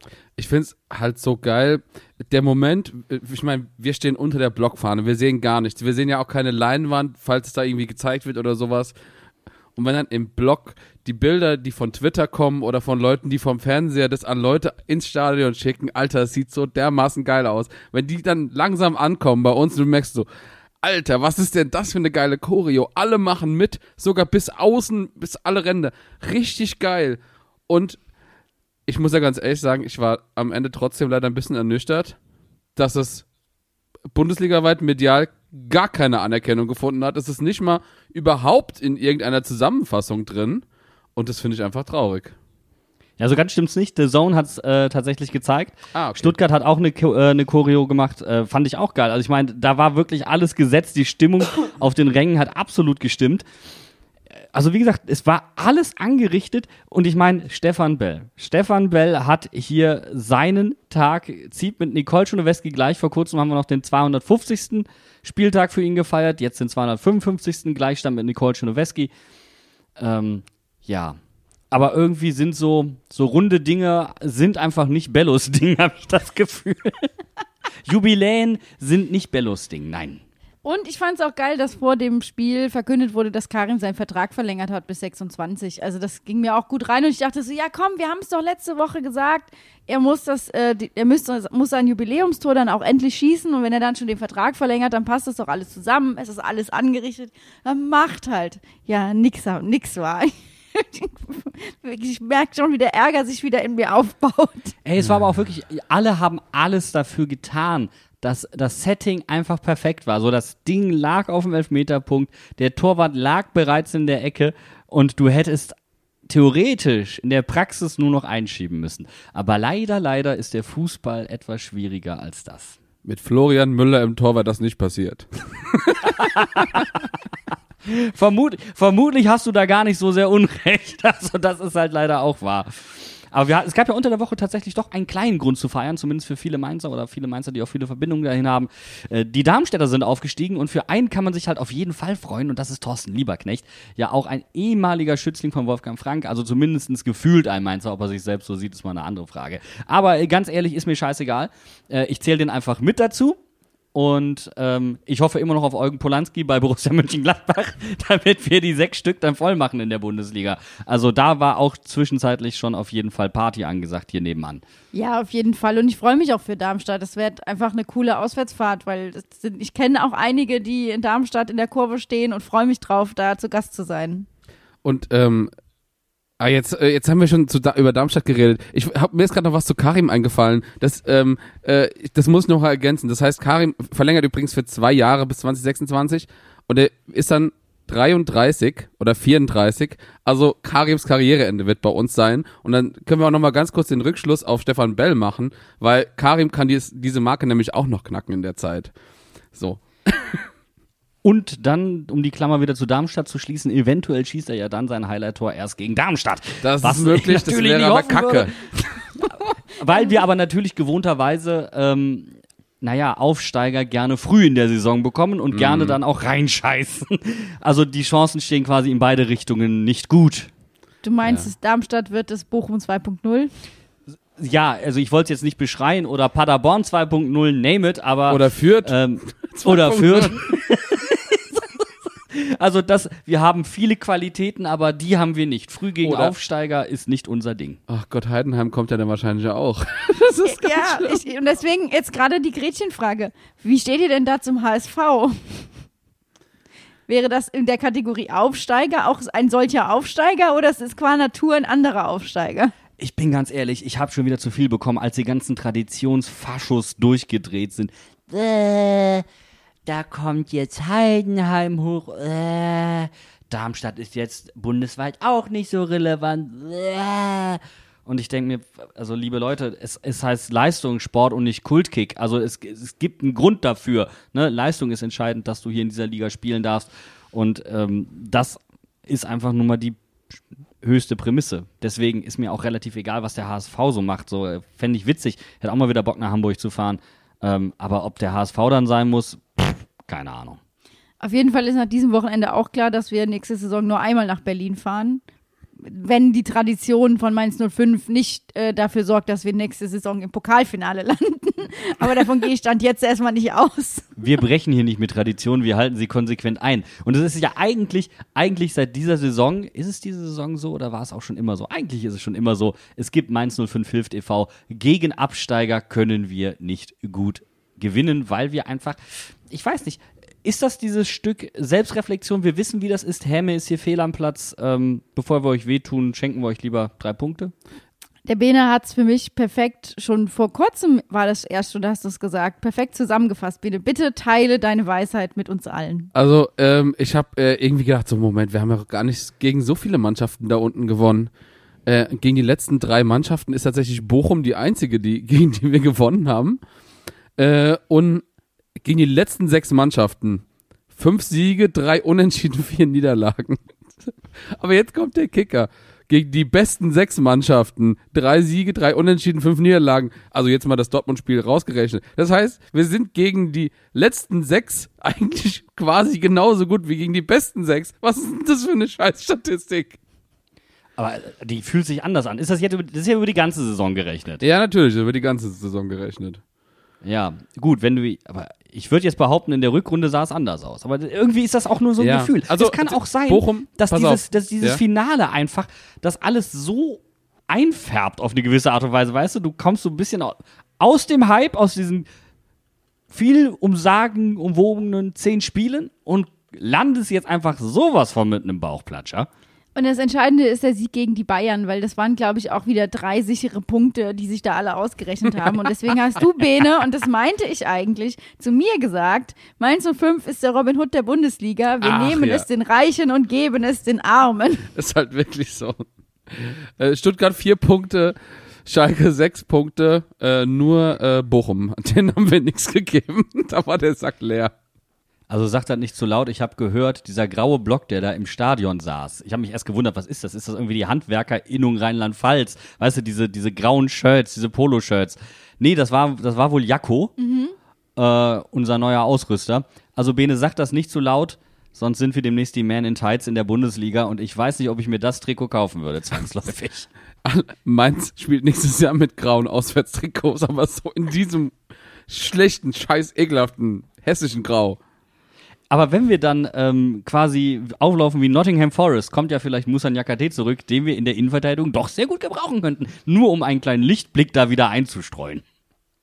Ich finde es halt so geil. Der Moment, ich meine, wir stehen unter der Blockfahne, wir sehen gar nichts. Wir sehen ja auch keine Leinwand, falls es da irgendwie gezeigt wird oder sowas. Und wenn dann im Blog die Bilder, die von Twitter kommen oder von Leuten, die vom Fernseher das an Leute ins Stadion schicken, Alter, das sieht so dermaßen geil aus. Wenn die dann langsam ankommen bei uns, du merkst so, Alter, was ist denn das für eine geile Choreo? Alle machen mit, sogar bis außen, bis alle Ränder. Richtig geil. Und ich muss ja ganz ehrlich sagen, ich war am Ende trotzdem leider ein bisschen ernüchtert, dass es bundesligaweit medial gar keine Anerkennung gefunden hat. Es ist nicht mal überhaupt in irgendeiner Zusammenfassung drin. Und das finde ich einfach traurig. Ja, so ganz stimmt's nicht. The Zone hat's äh, tatsächlich gezeigt. Ah, okay. Stuttgart hat auch eine, äh, eine Choreo gemacht, äh, fand ich auch geil. Also ich meine, da war wirklich alles gesetzt, die Stimmung auf den Rängen hat absolut gestimmt. Also wie gesagt, es war alles angerichtet und ich meine, Stefan Bell. Stefan Bell hat hier seinen Tag, zieht mit Nicole Schoneweski gleich. Vor kurzem haben wir noch den 250. Spieltag für ihn gefeiert, jetzt den 255. Gleichstand mit Nicole Schoneweski. Ähm, ja. Aber irgendwie sind so, so runde Dinge, sind einfach nicht Bellos Ding, habe ich das Gefühl. Jubiläen sind nicht Bellos Ding, nein. Und ich fand es auch geil, dass vor dem Spiel verkündet wurde, dass Karim seinen Vertrag verlängert hat bis 26. Also das ging mir auch gut rein und ich dachte so, ja komm, wir haben es doch letzte Woche gesagt, er muss das, äh, er müsste, muss sein Jubiläumstor dann auch endlich schießen und wenn er dann schon den Vertrag verlängert, dann passt das doch alles zusammen, es ist alles angerichtet, dann macht halt. Ja, nix, nix war. ich merke schon, wie der Ärger sich wieder in mir aufbaut. Ey, es war aber auch wirklich, alle haben alles dafür getan, dass das Setting einfach perfekt war. So, das Ding lag auf dem Elfmeterpunkt, der Torwart lag bereits in der Ecke und du hättest theoretisch in der Praxis nur noch einschieben müssen. Aber leider, leider ist der Fußball etwas schwieriger als das. Mit Florian Müller im Tor war das nicht passiert. Vermut, vermutlich hast du da gar nicht so sehr Unrecht. Also das ist halt leider auch wahr. Aber wir, es gab ja unter der Woche tatsächlich doch einen kleinen Grund zu feiern, zumindest für viele Mainzer oder viele Mainzer, die auch viele Verbindungen dahin haben. Äh, die Darmstädter sind aufgestiegen und für einen kann man sich halt auf jeden Fall freuen und das ist Thorsten Lieberknecht. Ja auch ein ehemaliger Schützling von Wolfgang Frank, also zumindest gefühlt ein Mainzer, ob er sich selbst so sieht, ist mal eine andere Frage. Aber äh, ganz ehrlich, ist mir scheißegal. Äh, ich zähle den einfach mit dazu. Und ähm, ich hoffe immer noch auf Eugen Polanski bei Borussia Mönchengladbach, damit wir die sechs Stück dann voll machen in der Bundesliga. Also da war auch zwischenzeitlich schon auf jeden Fall Party angesagt hier nebenan. Ja, auf jeden Fall. Und ich freue mich auch für Darmstadt. Das wird einfach eine coole Auswärtsfahrt, weil das sind, ich kenne auch einige, die in Darmstadt in der Kurve stehen und freue mich drauf, da zu Gast zu sein. Und ähm, ah, jetzt, äh, jetzt haben wir schon zu, über Darmstadt geredet. Ich hab, mir ist gerade noch was zu Karim eingefallen. Das, ähm, äh, das muss ich noch ergänzen. Das heißt, Karim verlängert übrigens für zwei Jahre bis 2026 und er ist dann 33 oder 34. Also Karims Karriereende wird bei uns sein. Und dann können wir auch noch mal ganz kurz den Rückschluss auf Stefan Bell machen, weil Karim kann dies, diese Marke nämlich auch noch knacken in der Zeit. So. Und dann, um die Klammer wieder zu Darmstadt zu schließen, eventuell schießt er ja dann sein Highlight-Tor erst gegen Darmstadt. Das Was ist möglich, ich das natürlich wäre aber Kacke. würde. Weil wir aber natürlich gewohnterweise, ähm, naja, Aufsteiger gerne früh in der Saison bekommen und gerne dann auch reinscheißen. Also die Chancen stehen quasi in beide Richtungen nicht gut. Du meinst, es Darmstadt wird es Bochum 2.0? Ja, also ich wollte es jetzt nicht beschreien oder Paderborn 2.0, name it, aber Oder führt. ähm, oder Fürth. Also das, wir haben viele Qualitäten, aber die haben wir nicht. Früh gegen Oder- Aufsteiger ist nicht unser Ding. Ach Gott, Heidenheim kommt ja dann wahrscheinlich auch. Ja, ich, und deswegen jetzt gerade die Gretchenfrage. Wie steht ihr denn da zum HSV? Wäre das in der Kategorie Aufsteiger auch ein solcher Aufsteiger oder ist es qua Natur ein anderer Aufsteiger? Ich bin ganz ehrlich, ich habe schon wieder zu viel bekommen, als die ganzen Traditionsfaschos durchgedreht sind. Äh, da kommt jetzt Heidenheim hoch. Äh, Darmstadt ist jetzt bundesweit auch nicht so relevant. Äh. Und ich denke mir, also liebe Leute, es, es heißt Leistungssport und nicht Kultkick. Also es, es gibt einen Grund dafür. Ne? Leistung ist entscheidend, dass du hier in dieser Liga spielen darfst. Und ähm, das ist einfach nur mal die höchste Prämisse. Deswegen ist mir auch relativ egal, was der HSV so macht. So äh, fände ich witzig. Hätte auch mal wieder Bock nach Hamburg zu fahren. Ähm, aber ob der HSV dann sein muss, keine Ahnung. Auf jeden Fall ist nach diesem Wochenende auch klar, dass wir nächste Saison nur einmal nach Berlin fahren. Wenn die Tradition von Mainz 05 nicht äh, dafür sorgt, dass wir nächste Saison im Pokalfinale landen. Aber davon gehe ich stand jetzt erstmal nicht aus. Wir brechen hier nicht mit Tradition, wir halten sie konsequent ein. Und es ist ja eigentlich, eigentlich seit dieser Saison, ist es diese Saison so oder war es auch schon immer so? Eigentlich ist es schon immer so. Es gibt Mainz 05 Hilft e.V. Gegen Absteiger können wir nicht gut gewinnen, weil wir einfach, ich weiß nicht, ist das dieses Stück Selbstreflexion? Wir wissen, wie das ist. Häme ist hier fehl am Platz. Ähm, bevor wir euch wehtun, schenken wir euch lieber drei Punkte. Der Bene hat es für mich perfekt, schon vor kurzem war das erst, du hast es gesagt, perfekt zusammengefasst. Bene, bitte teile deine Weisheit mit uns allen. Also, ähm, ich habe äh, irgendwie gedacht, so Moment, wir haben ja gar nicht gegen so viele Mannschaften da unten gewonnen. Äh, gegen die letzten drei Mannschaften ist tatsächlich Bochum die einzige, die, gegen die wir gewonnen haben. Äh, und gegen die letzten sechs Mannschaften fünf Siege, drei Unentschieden, vier Niederlagen. Aber jetzt kommt der Kicker. Gegen die besten sechs Mannschaften. Drei Siege, drei Unentschieden, fünf Niederlagen. Also jetzt mal das Dortmund-Spiel rausgerechnet. Das heißt, wir sind gegen die letzten sechs eigentlich quasi genauso gut wie gegen die besten sechs. Was ist denn das für eine Scheißstatistik? Aber äh, die fühlt sich anders an. Ist das jetzt über, das ist ja über die ganze Saison gerechnet? Ja, natürlich, über die ganze Saison gerechnet. Ja, gut, wenn du, aber ich würde jetzt behaupten, in der Rückrunde sah es anders aus. Aber irgendwie ist das auch nur so ein Ja. Gefühl. Also, es kann auch sein, Bochum, dass dieses, auf. dass dieses Ja. Finale einfach, das alles so einfärbt auf eine gewisse Art und Weise, weißt du? Du kommst so ein bisschen au- aus dem Hype, aus diesen viel umsagen, umwogenen zehn Spielen und landest jetzt einfach sowas von mit einem Bauchplatscher. Und das Entscheidende ist der Sieg gegen die Bayern, weil das waren, glaube ich, auch wieder drei sichere Punkte, die sich da alle ausgerechnet haben. Und deswegen hast du, Bene, und das meinte ich eigentlich, zu mir gesagt, Mainz 05 ist der Robin Hood der Bundesliga. Wir Ach, nehmen ja. es den Reichen und geben es den Armen. Ist halt wirklich so. Äh, Stuttgart vier Punkte, Schalke sechs Punkte, äh, nur äh, Bochum. Den haben wir nichts gegeben. da war der Sack leer. Also sagt das nicht zu laut. Ich habe gehört, dieser graue Block, der da im Stadion saß. Ich habe mich erst gewundert, was ist das? Ist das irgendwie die Handwerkerinnung Rheinland-Pfalz? Weißt du, diese, diese grauen Shirts, diese Poloshirts. Nee, das war, das war wohl Jakko, äh, unser neuer Ausrüster. Also Bene, sagt das nicht zu laut, sonst sind wir demnächst die Man in Tights in der Bundesliga und ich weiß nicht, ob ich mir das Trikot kaufen würde, zwangsläufig. Mainz spielt nächstes Jahr mit grauen Auswärtstrikots, aber so in diesem schlechten, scheiß ekelhaften, hessischen Grau. Aber wenn wir dann ähm, quasi auflaufen wie Nottingham Forest, kommt ja vielleicht Musa Nyakate zurück, den wir in der Innenverteidigung doch sehr gut gebrauchen könnten. Nur um einen kleinen Lichtblick da wieder einzustreuen.